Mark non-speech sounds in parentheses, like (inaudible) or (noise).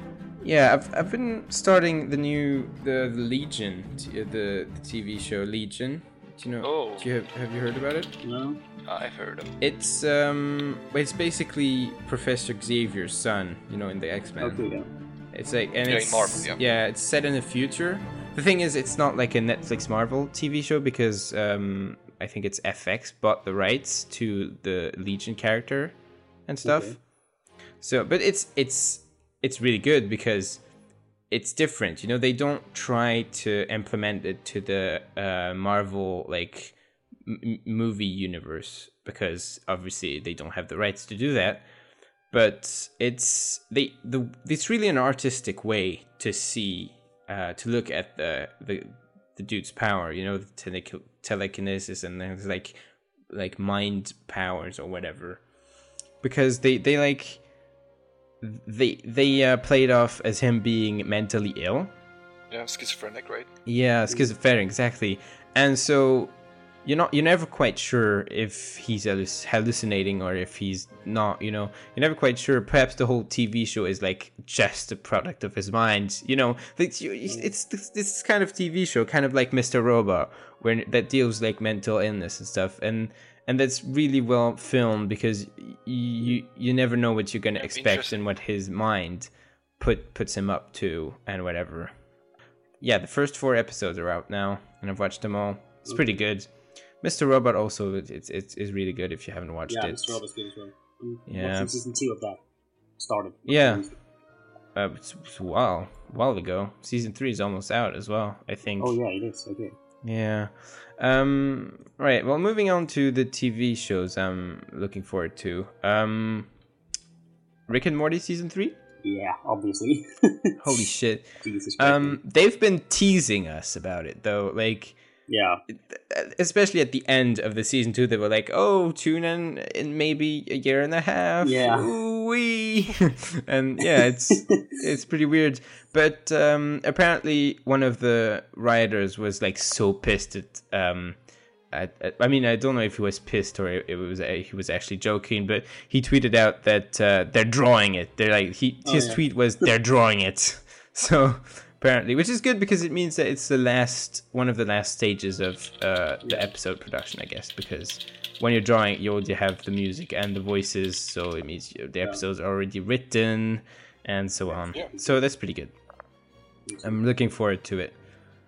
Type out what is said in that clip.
Yeah. I've, I've been starting the new the, the Legion, t- uh, the, the TV show Legion. Do you know? Oh. Do you have, have you heard about it? No. I've heard of. It's um. well, It's basically Professor Xavier's son. You know, in the X Men. Okay. Yeah. It's like and Yeah, it's Marvel, yeah. it's set in the future. The thing is, it's not like a Netflix Marvel TV show because um, I think it's FX bought the rights to the Legion character and stuff. Okay. So, but it's it's it's really good because it's different. You know, they don't try to implement it to the uh, Marvel like m- m- movie universe because obviously they don't have the rights to do that but it's they the it's really an artistic way to see uh, to look at the the the dude's power, you know, the telek- telekinesis and things like like mind powers or whatever, because they they like they they uh, played off as him being mentally ill. Yeah, schizophrenic, right? Yeah, schizophrenic, exactly. And so you're not you're never quite sure if he's halluc- hallucinating or if he's not, you know. You're never quite sure. Perhaps the whole TV show is like just a product of his mind, you know. It's it's this, this kind of TV show, kind of like Mr. Robot, where that deals like mental illness and stuff and and that's really well filmed because you you never know what you're going to expect interesting. and what his mind put puts him up to and whatever yeah, the first four episodes are out now, and I've watched them all. It's pretty Mm-hmm. good. Mr. Robot also it- it's it's is really good if you haven't watched Yeah. it. It's Robert's good as well. I'm Yeah. watching Mm, Season two of that started. Yeah. Uh, it's, it's a while while ago. Season three is almost out as well. I think. Oh yeah, it is. Okay. Yeah. Um right, well moving on to the TV shows I'm looking forward to. Um Rick and Morty season (laughs) 3? Yeah. Obviously. (laughs) Holy shit. Jesus Christ. Um they've been teasing us about it though. Like yeah. especially at the end of the season two, they were like, "Oh, tune in in maybe a year and a half." Yeah. we (laughs) and yeah, it's it's pretty weird. But um, apparently, one of the rioters was like so pissed at. Um, at, at- I mean, I don't know if he was pissed or it was uh, he was actually joking, but he tweeted out that uh, they're drawing it. They're like he his yeah. tweet was they're drawing it. (laughs) So apparently, which is good because it means that it's the last one of the last stages of uh, the episode production, I guess. Because when you're drawing, you already have the music and the voices, so it means you- the episode's already written and so on. So that's pretty good. I'm looking forward to it.